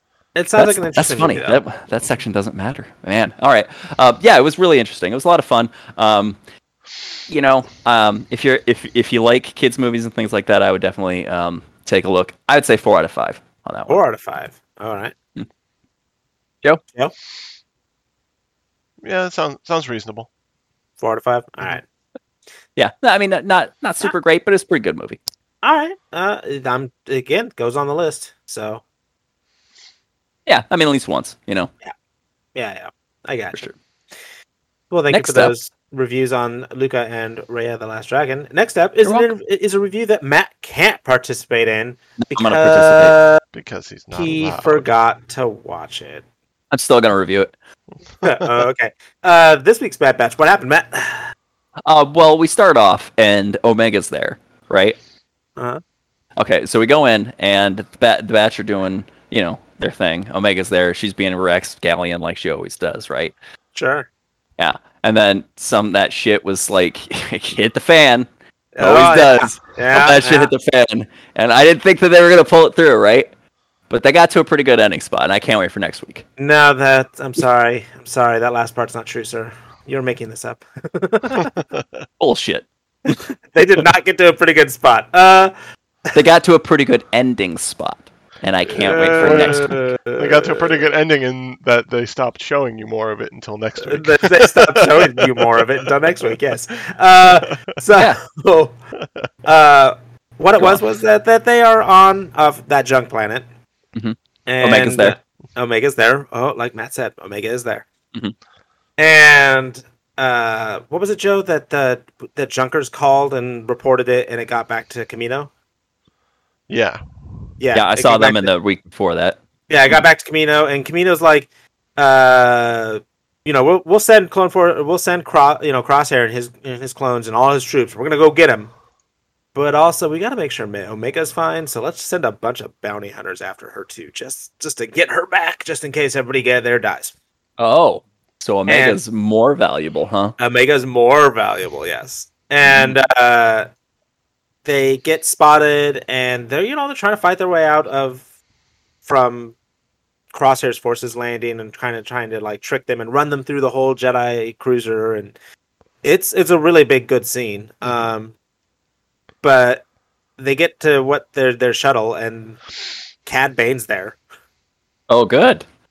It sounds that's, like an that's interesting. funny. movie, though. That that section doesn't matter, man. All right. Uh, yeah, it was really interesting. It was a lot of fun. Um, you know, um, if you're if if you like kids movies and things like that, I would definitely um, take a look. I would say four out of five on that one. Four out of five. All right. yeah, it sounds sounds reasonable. Four out of five. All right. Yeah, No, I mean, not not not super great, but it's a pretty good movie. All right. Uh, I'm again goes on the list. So Yeah, I mean, at least once, you know. yeah, yeah. I got for you. sure. Well, thank Next you for up- those reviews on Luca and Raya the Last Dragon. Next up is You're an inter- is a review that Matt can't participate in I'm gonna because Because he's not. he allowed. forgot to watch it. I'm still gonna review it. Oh, okay. Uh, this week's Bad Batch. What happened, Matt? Uh, well, we start off and Omega's there, right? Uh-huh. Okay, so we go in and the, bat- the Batch are doing, you know, their thing. Omega's there. She's being Rex Galleon like she always does, right? Sure. Yeah. And then some that shit was like hit the fan. It Oh, always yeah. does. Yeah, that shit yeah. hit the fan. And I didn't think that they were gonna pull it through, right? But they got to a pretty good ending spot, and I can't wait for next week. No, that I'm sorry. I'm sorry. That last part's not true, sir. You're making this up. Bullshit. they did not get to a pretty good spot. Uh, They got to a pretty good ending spot. and I can't wait for next. week. uh, They got to a pretty good ending in that they stopped showing you more of it until next week. They they stop showing you more of it until next week. Yes. Uh, so, uh, what it Go was was that that they are on of that junk planet. Mhm. And Omega's there. Omega's there. Oh, like Matt said, Omega is there. Mhm. And uh, what was it, Joe? That the the Junkers called and reported it, and it got back to Camino. Yeah. Yeah, Yeah, I it saw got back them in to- the week before that. Yeah, I got back to Camino, and Camino's like, uh, you know, we'll we'll send clone for we'll send cross you know Crosshair and his and his clones and all his troops. We're gonna go get him, but also we gotta make sure Ma- Omega's fine. So let's send a bunch of bounty hunters after her too, just just to get her back, just in case everybody get there dies. Oh, so Omega's more valuable, huh? Omega's more valuable, yes. And uh, they get spotted, and they're you know they're trying to fight their way out of from Crosshair's forces landing, and kind of trying to like trick them and run them through the whole Jedi cruiser, and it's it's a really big good scene. Um, but they get to what their their shuttle, and Cad Bane's there. Oh, good.